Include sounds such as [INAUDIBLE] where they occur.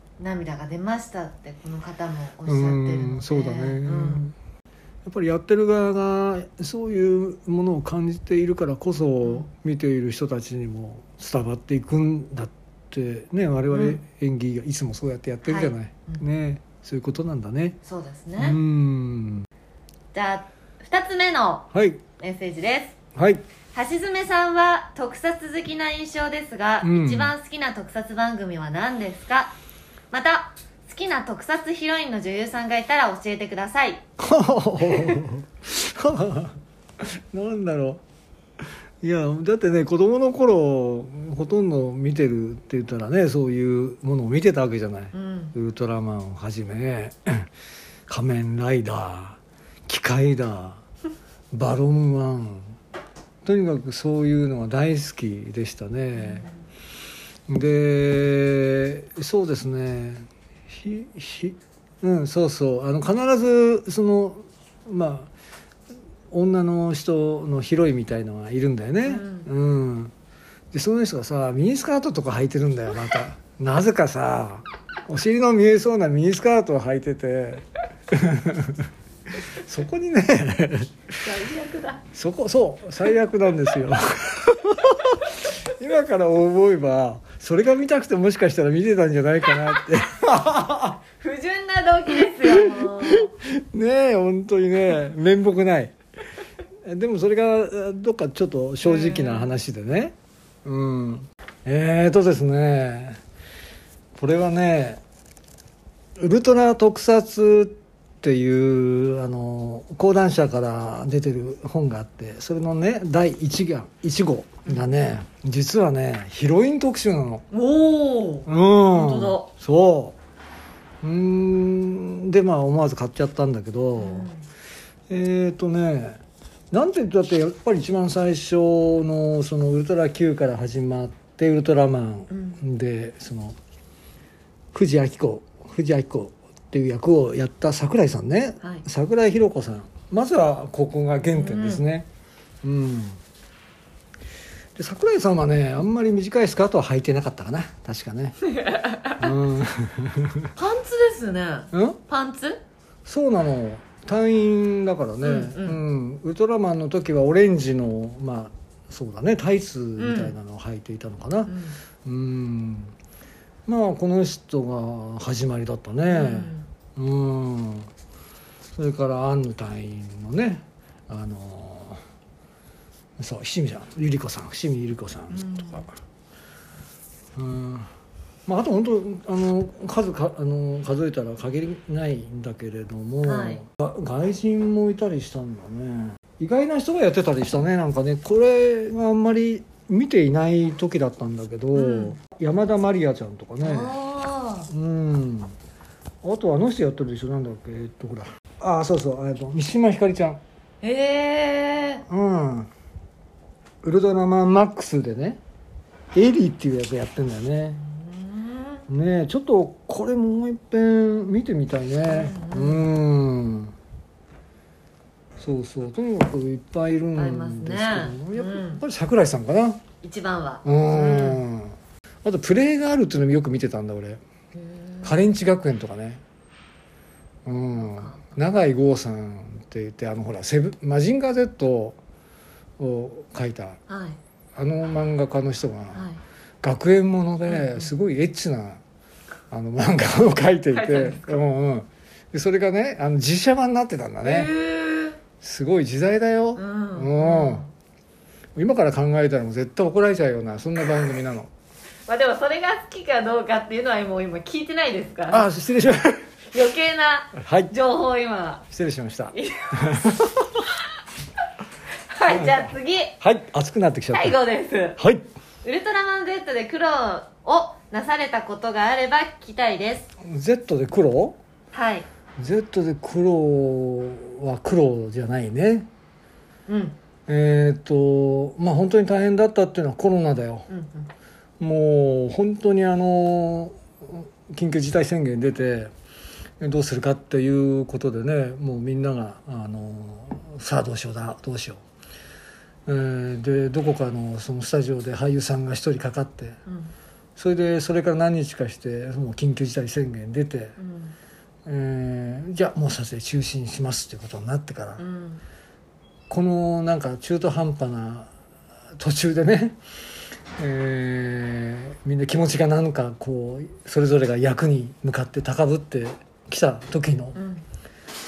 涙が出ましたってこの方もおっしゃってるのうでんそうだね、うんやっぱりやってる側がそういうものを感じているからこそ見ている人たちにも伝わっていくんだってね我う々ん演技がいつもそうやってやってるじゃない、はいうんねそういうことなんだねそうですうね、んじゃあ2つ目のはいメッセージですはい [LAUGHS] 橋爪さんは特撮好きな印象ですが、うん一番好きな特撮番組は何ですかまた好きな特撮ヒロインの女優さんがいたら教えてくださいなんだろういやだってね子供の頃ほとんど見てるって言ったらねそういうものを見てたわけじゃない、うんウルトラマンをはじめ [CLEARS THROAT] 仮面ライダー機械だバロムワンとにかくそういうのが大好きでしたね、でそうですねひひうんそうそうあの必ずそのまあ女の人のヒロインみたいのがいるんだよねううん、でその人がさミニスカートとか履いてるんだよまたなぜかさお尻の見えそうなミニスカートを履いてて [LAUGHS] そこにね最悪だそこそう最悪なんですよ今から思えばそれが見たくてもしかしたら見てたんじゃないかなって不純な動機ですよもうねえ本当にね面目ないでもそれがどっかちょっと正直な話でねうん、えーとですねこれはね「ウルトラ特撮」っていうあの講談社から出てる本があってそれのね第 1, が1号がね実はねヒロイン特集なの。 [LAUGHS] おおうん本当そううーんでまあ思わず買っちゃったんだけど、えっ、ー、とねなんて言ったってやっぱり一番最初のそのウルトラ Q から始まってウルトラマンで、その藤明子藤明子っていう役をやった桜井さんね、はい桜井宏子さんまずはここが原点ですねうん、で桜井さんはねあんまり短いスカートは履いてなかったかな確かねうん、パンツですねうんパンツそうなの隊員だからね、ううんんうウルトラマンの時はオレンジのまあそうだねタイツみたいなのを履いていたのかなうんうんまあこの人が始まりだったうねんうん、それからアンヌ隊員のねあのそう伏見さんゆり子さん伏見ゆり子さんとかうん、まああと本当あの数かあの数えたら限りないんだけれども、はいが外人もいたりしたんだね意外な人がやってたりしたねなんかねこれがあんまり見ていない時だったんだけど、うん山田まりやちゃんとかねあうんあとあの人やってるでしょなんだっけえっとほらああそうそうえっと三島ひかりちゃんーえうんウルトラマンマックスでねエリーっていう役やってんだよねねえちょっとこれもう一遍見てみたいねうんそうそうとにかくいっぱいいるいっぱいいますんねですけど、うんやっぱり桜井さんかな一番はうん、あとプレイがあるっていうのもよく見てたんだ俺うんカレンチ学園とかねうん永井豪さんって言ってあのほらセブ「マジンガー Z」を書いたはいあの漫画家の人がはい学園ものうんうでんすごいエッチなあの漫画を書いてい書いたんでてすうんうんでそれがねあの実写版になってたんだねえすごい時代だよーうんうん今から考えたらもう絶対怒られちゃうようなそんな番組なのまあでもそれが好きかどうかっていうのはもう今聞いてないですからあ失礼しました余計なはい情報を今失礼しましたはいじゃあ次はい熱くなってきちゃった最後ですはいウルトラマン Z で苦労をなされたことがあれば聞きたいです Z で黒はい ?Z で黒は黒じゃないねうんえっ、とまあ本当に大変だったっていうのはコロナだようんうんもう本当にあの緊急事態宣言出てどうするかっていうことでねもうみんながあのさあどうしようだどうしよう、えーでどこかのそのスタジオで俳優さんが一人かかってうんそれでそれから何日かしてもう緊急事態宣言出て、うんえーじゃあもう撮影中止にしますっていうことになってから、うんこのなんか中途半端な途中でね、 [LAUGHS] えーみんな気持ちがなんかこうそれぞれが役に向かって高ぶってきた時の